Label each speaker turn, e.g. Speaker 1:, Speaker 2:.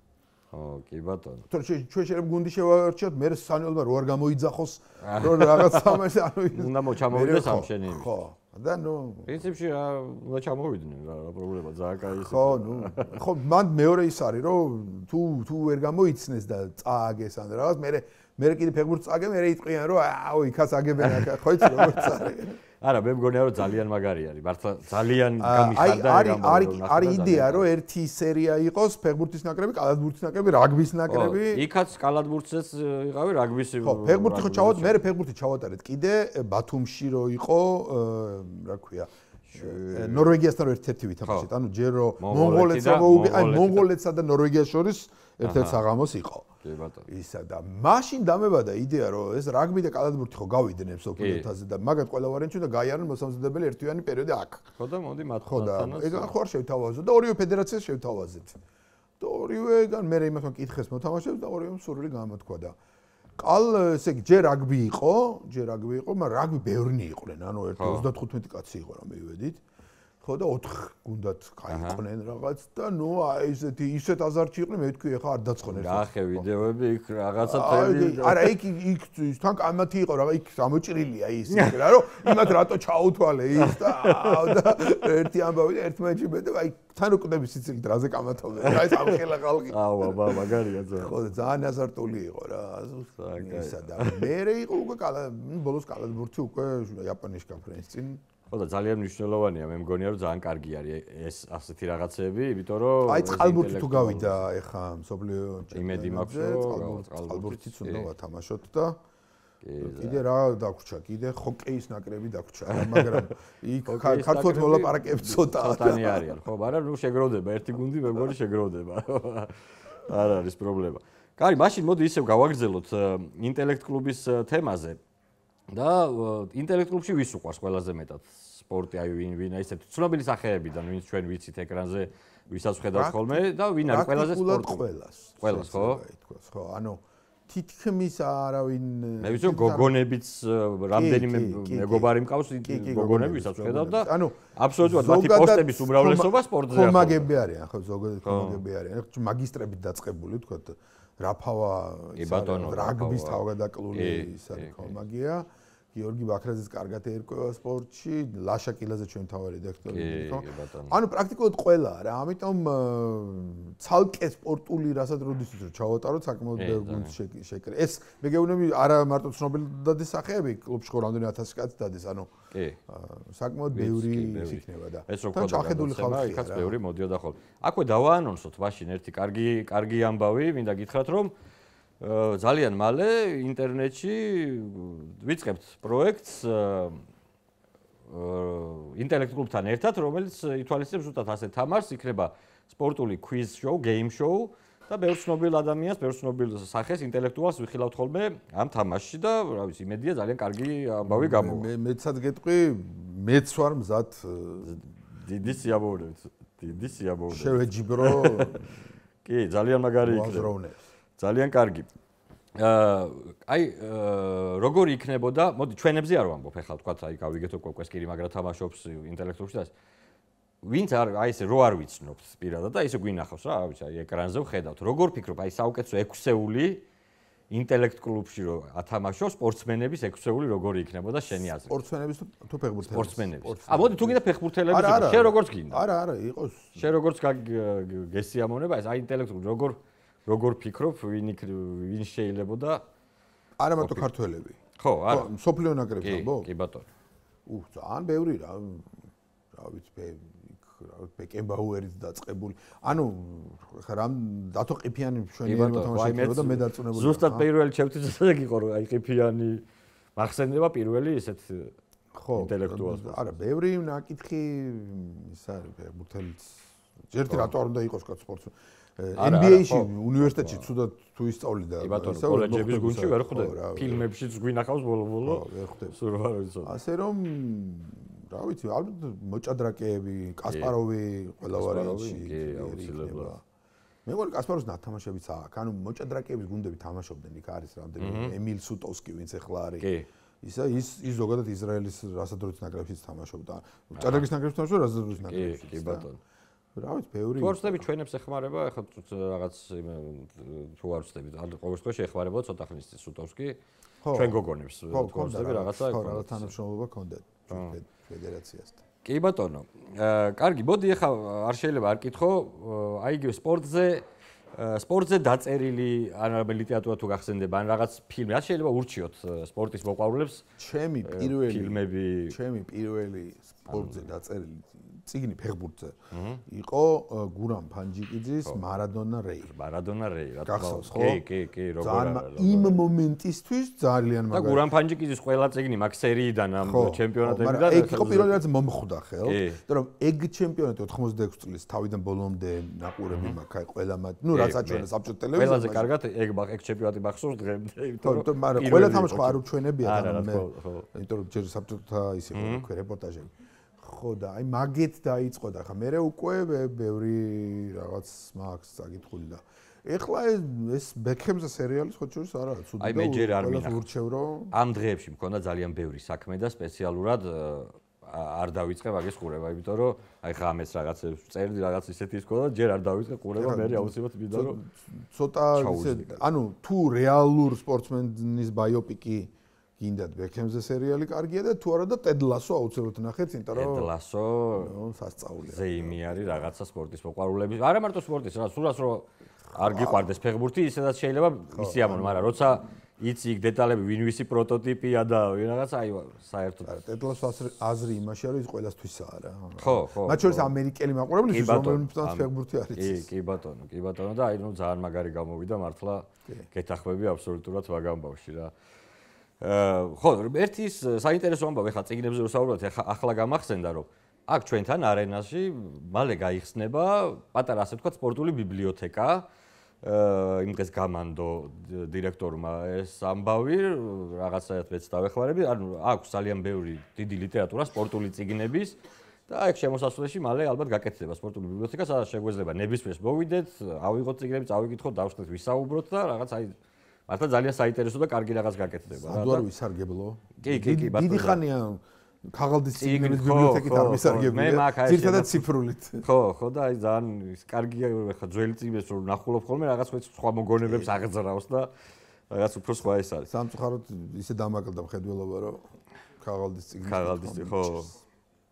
Speaker 1: ხო, კი ბატონო.
Speaker 2: თორე ჩვენ შეიძლება გუნდი შევარჩიოთ, მე სანელბა რო არ გამოიძახოს, რო რაღაც სამაში ანუ
Speaker 1: უნდა მოჩამოვიდეს ამ შენი.
Speaker 2: ხო. და ნუ
Speaker 1: პრინციპში რა უნდა ჩამოვიდნენ რა პრობლემა ძალიან კაი
Speaker 2: ისე. ხო, ნუ ხო, მან მეორე ის არის, რომ თუ თუ ვერ გამოიცნეს და წააგეს ან რაღაც, მე მე კიდე ფეგურს წააგე, მე იტყვიან რომ აუ იქაც აგებენ აქ, ხო იცი როგორც არის.
Speaker 1: არა, მე მგონია რომ ძალიან მაგარი არის. მართლა ძალიან გამიხარდა
Speaker 2: აი არის არის არის იდეა რომ ერთი სერია იყოს ფეხბურთის ნაკრები, კალათბურთის ნაკრები, რაგბის ნაკრები.
Speaker 1: იქაც კალათბურთზეც იყავი რაგბის.
Speaker 2: ხო, ფეხბურთი ხო ჩავოთ, მე ფეხბურთი ჩავატარეთ კიდე ბათუმში რო იყო, რა ქვია, ნორვეგიასთან ერთ-ერთი ვითამაშეთ. ანუ ჯერო მონღოლეთს რომ აი მონღოლეთსა და ნორვეგიას შორის ერთ-ერთ საღამოს იყო.
Speaker 1: კი ბატონო.
Speaker 2: ისა და მაშინ დამებადა იდეა რომ ეს რაგბი და კალათბურთი ხო გავიდნენ სოფლიოთაზე და მაგათ ყველა ვარიანტი უნდა გაიარონ მოსამზადებელი ერთიანი პერიოდი აქ.
Speaker 1: ხო და მოდი მათ
Speaker 2: ხო და ეგ ხო არ შევთავაზო და ორივე ფედერაციას შევთავაზეთ. და ორივეგან მე იმასთან კითხეს მოთამაშეებს და ორივე სურვილი გამოთქვა და კალ ესე იგი ჯერ რაგბი იყო, ჯერ რაგბი იყო, მაგრამ რაგბი ბევრნი იყვნენ, ანუ ერთი 35 კაცი იყო რა მივედით. ხო და 4 გუნდათ გაიყვნენ რაღაც და ნუ აი ესეთი ისეთ აზარჩი იყვნენ მე თქვი ახლა არ დაცხონ
Speaker 1: ერთად გაახე ვიდეოები იქ რაღაცა თემი
Speaker 2: არა იქ იქ თან კამათი იყო რაღაც იქ გამოჭრილია ის რა რომ იმათ რატო ჩაუთვალე ის და და ერთი ამბავი და ერთმანეთში მე და აი თან უკდები სიცილით რაზე კამათობდნენ აი სამხელა ხალხი.
Speaker 1: აუ აბა მაგარია
Speaker 2: ძალიან ხო ძალიან აზარტული იყო რა ისა და მე იყო უკვე კალა ბოლოს კალათბურთი უკვე იაპონიაში გაფრენს წინ
Speaker 1: ხო და ძალიან მნიშვნელოვანია მე მგონია რომ ძალიან კარგი არის ეს ასეთი რაღაცები იმიტომ რომ
Speaker 2: აი წყალბურთი თუ გავიდა ეხა მსოფლიო
Speaker 1: იმედი მაქვს რომ
Speaker 2: წყალბურთიც უნდა ვათამაშოთ და კიდე რა დაგვრჩა კიდე ჰოკეის ნაკრები დაგვრჩა მაგრამ იქ ქართულ მოლაპარაკებს ცოტა
Speaker 1: ცოტანი არიან ხო მაგრამ ნუ შეგროვდება ერთი გუნდი მე მგონი შეგროვდება. არ არის პრობლემა. კარი მაშინ მოდი ისევ გავაგრძელოთ ინტელექტ კლუბის თემაზე და ინტელექტ კლუბში ვის უყვარს ყველაზე მეტად? სპორტი აი ვინ ვინ აი ესეთ ცნობილი სახეებიდან ვინც ჩვენ ვიცით ეკრანზე ვისაც ხედავთ ხოლმე და ვინ არის ყველაზე სპორტი
Speaker 2: ყველას
Speaker 1: ყველას ხო?
Speaker 2: ხო? ანუ თითქმის არავინ
Speaker 1: მე ვიცი გოგონებიც რამდენიმე მეგობარი მყავს გოგონები ვისაც ხედავ და ანუ აბსოლუტურად მათი პოსტების უმრავლესობა სპორტზეა
Speaker 2: ხო მაგები არიან ხო ზოგადად ხო. მაგები არიან. მაგისტრებით დაწყებული თქო რაფავა
Speaker 1: ბატონო
Speaker 2: რაგბის თავგადაკლული ის არის ხო მაგია გიორგი ბაქრაძის კარგად ერკვევა სპორტში, ლაშა კილაძე ჩვენ თავი რედაქტორი
Speaker 1: იყო.
Speaker 2: ანუ პრაქტიკულად ყველა რა, ამიტომ ცალკე სპორტული რასაც როდესაც რომ ჩავატაროთ საკმაოდ ბევრ გუნდს შეკრე. ეს მე გეუბნები არა მარტო ცნობილი დადის სახეები, კლუბში ხო რამდენი 1000 კაცი დადის, ანუ კი. საკმაოდ ბევრი ის იქნება და
Speaker 1: ეს რო ქონდა ხედული ხალხი, იქაც ბევრი მოდიოდა ხოლმე. აქვე დავაანონსოთ მაშინ ერთი კარგი კარგი ამბავი, მინდა გითხრათ რომ ძალიან მალე ინტერნეტში ვიწყებთ პროექტს ინტელექტუალთან ერთად, რომელიც ითვალისწინებს უბრალოდ ასე თამაშს, იქნება სპორტული quiz show, game show და ბევრ ცნობილ ადამიანს, ბევრ ცნობილ სახეს ინტელექტუალს ვიხილავთ ხოლმე ამ თამაშში და რა ვიცი, იმედია ძალიან კარგი ამბავი გამოვა.
Speaker 2: მე მეცად გეტყვი, მეც ვარ მზად
Speaker 1: დიდი სიამოვნებით. დიდი სიამოვნებით.
Speaker 2: შევეჯიბრო.
Speaker 1: კი, ძალიან მაგარი იქნება. ძალიან კარგი. აი როგორი იქნებოდა? მოდი ჩვენებზე არ ვამბობ ახლა თქვა აი გავიგეთ უკვე კვესკირი მაგრა თამაშობს ინტელექტუალში და ვინც არ აი ესე რო არ ვიცნობთ პირადად და ისე გვინახავს რა, ვიცი აი ეკრანზე ვხედავთ. როგორ ფიქრობ აი საუკეთესო ექვსეული ინტელექტ კლუბში რო ათამაშო სპორტსმენების ექვსეული როგორი იქნებოდა შენი აზრით?
Speaker 2: სპორტსმენების თუ ფეხბურთელების?
Speaker 1: სპორტსმენების. ა მოდი თუ კიდე ფეხბურთელების შენ როგორც გინდა?
Speaker 2: არა, არა, იყოს.
Speaker 1: შენ როგორც გესიამოვნება ეს აი ინტელექტ როგორ როგორ ფიქრობ ვინ ვინ შეიძლება და
Speaker 2: არა მარტო ქართველები.
Speaker 1: ხო არა.
Speaker 2: სოფლიო ნაკრებს ამბო
Speaker 1: კი ბატონო.
Speaker 2: უ ძალიან ბევრი რა რა ვიცი მე რა ბეკენბაუერიც დაწყებული. ანუ ხა რამ დათო ყიფიანი შვენიერმა თამაშობდა და მე დარწმუნებული
Speaker 1: ზუსტად პირველი ჩემთვის ესე გიყო რომ აი ყიფიანი მახსენდება პირველი ესეთ
Speaker 2: ხო
Speaker 1: ინტელექტუალს.
Speaker 2: არა ბევრი ნაკითხი ის არის ბურთელიც. ერთი რატო არ უნდა იყოს კაც სპორტს NBA-ში უნივერსიტეტში თუდად თუ ისწავლიდა.
Speaker 1: ბატონო კოლეჯების გუნდში ვერ ხვდები? ფილმებშიც გვინახავს ბოლო-ბოლო
Speaker 2: ვერ ხვდები.
Speaker 1: სულ რა ვიცი
Speaker 2: ასე რომ რა ვიცი ალბათ მოჭადრაკეები კასპაროვი ყველა ვარიანტში
Speaker 1: კი აუცილებლად.
Speaker 2: მე მგონი კასპაროვს ნათამაშებიც აქვს ანუ მოჭადრაკეების გუნდები თამაშობდნენ იქ არის რამდენი ემილ სუტოვსკი ვინც ახლა არის.
Speaker 1: კი.
Speaker 2: ისა ის ის ზოგადად ისრაელის რასადროც ნაკრებშიც თამაშობდა. მოჭადრაკის ნაკრებშიც თამაშობდა რასადროც ნაკრებშიც
Speaker 1: კი კი ბატონო
Speaker 2: რა ვიცი, ბევრი.
Speaker 1: თუ არ ვწდები ჩვენებს ეხმარება, ახლა რაღაც თუ არ ვწდები, ან ყოველ შემთხვევაში ეხმარება ცოტა ხნის სუტოვსკი. ჩვენ გოგონებს
Speaker 2: თუ არ ვწდები რაღაცა, ხო, რა თანამშრომლობა ქონდეთ ფედერაციასთან.
Speaker 1: კი ბატონო. აა კარგი, მოდი ახლა არ შეიძლება არ კითხო, აი იგივე სპორტზე სპორტზე დაწერილი ან რა ლიტერატურა თუ გახსენდება, ან რაღაც ფილმი, რა შეიძლება ურჩიოთ სპორტის მოყვარულებს?
Speaker 2: ჩემი პირველი
Speaker 1: ფილმები,
Speaker 2: ჩემი პირველი სპორტზე დაწერილი ციგნი ფეხბურთზე. იყო გურამ ფანჯიკიძის მარადონა რეი.
Speaker 1: მარადონა რეი რა
Speaker 2: თქმა
Speaker 1: უნდა. კი კი კი
Speaker 2: როგორ არა იმ მომენტისთვის ძალიან
Speaker 1: მაგარი და გურამ ფანჯიკიძის ყველა ციგნი მაგ სერიიდან ამ ჩემპიონატებიდან
Speaker 2: და ეგ იყო პირველი რაც მომხვდა ხელ. იმიტომ რომ ეგ ჩემპიონატი 86 წლის თავიდან ბოლომდე ნაყურები მაქვს აი ყველა მათ ნუ რაც აჩვენა საბჭოთა ტელევიზიაში
Speaker 1: ყველაზე კარგად ეგ ეგ ჩემპიონატი მახსოვს დღემდე
Speaker 2: იმიტომ რომ მაგრამ ყველა თამაში ხო არ უჩვენებია და მე იმიტომ რომ ჯერ საბჭოთა ისე ხო რეპორტაჟები ხო და აი მაგეთ დაიწყო და ხა. მე უკვე ბევრი რაღაც მაქვს საკითხული და ეხლა ეს ბექემზე სერიალი ხო შეიძლება არა ცუდი
Speaker 1: აი მე ჯერ არ მინახავ ამ დღეებში მქონდა ძალიან ბევრი საქმე და სპეციალურად არ დავიწყე მაგის ყურება, იმიტომ რომ აი ხა ამეს რაღაცებს წერდი რაღაც ისეთი ის ქონდა, ჯერ არ დავიწყე ყურება, მე აუცილებლად მინდა რომ
Speaker 2: ცოტა ისე ანუ თუ რეალურ სპორტსმენის ბაიოპიკი გინდათ ბექემზე სერიალი კარგია და თუ არა და ტედლასო აუცილებლად ნახეთ, იმიტომ რომ
Speaker 1: ტედლასო
Speaker 2: ნუ სასწაულია.
Speaker 1: ზეიმი არის რაღაცა სპორტის მოყვარულების. არა მარტო სპორტის, რა სულას რო არ გიყვარდეს ფეხბურთი, ისედაც შეიძლება ისი ამონ, მაგრამ როცა იცი იქ დეტალები, ვინ ვისი პროტოტიპია და რაღაცა აი საერთოდ
Speaker 2: ტედლასო აზრი იმაში არის, ის ყოველასთვისაა რა.
Speaker 1: ხო, ხო.
Speaker 2: მათ შორის ამერიკელი მაყურებლები, რომელთაც ფეხბურთი არის.
Speaker 1: კი, კი ბატონო, კი ბატონო და აი ნუ ძალიან მაგარი გამოვიდა მართლა გეთახმები აბსოლუტურად ვაგამ ბავში რა. ხო, ერთი საინტერესო ამბავი ხა ციგნებზე ვსაუბრობთ, ახლა ახლა გამახსენდა რომ აქ ჩვენთან არენაში მალე გაიხსნება პატარა ასე ვთქვათ სპორტული ბიბლიოთეკა. აა იმ დღეს გამანდო დირექტორმა ეს ამბავი რაღაცაად მეც დავეხმარები, ანუ აქვს ძალიან ბევრი დიდი ლიტერატურა სპორტული ციგნების და აქ შემოსასვლელში მალე ალბათ გაკეთდება სპორტული ბიბლიოთეკა, სადაც შეგვეძლება ნებისმიერს მოვიდეთ, ავიღოთ ციგნები, წავიკითხოთ, დავხსნათ, ვისაუბროთ და რაღაც აი მართლა ძალიან საინტერესო და კარგი რაღაც გაკეთდება
Speaker 2: რა. ადვარ ვისარგებლო.
Speaker 1: კი, კი, კი,
Speaker 2: ბატონო. დიდი ხანია ქაღალდის ციგნით ბიბლიოთეკით არ მისარგებია. ძირთადად ციფრულით.
Speaker 1: ხო, ხო და აი ძალიან ის კარგია ხა ძველი წიგნებს რომ ნახულობ ხოლმე რაღაც სხვა მოგონებებს აღძრავს და რაღაც უფრო სხვა ეს არის.
Speaker 2: სამწუხაროდ ისე დამაკლდა მხედველობა რომ ქაღალდის ციგნით
Speaker 1: ქაღალდის ხო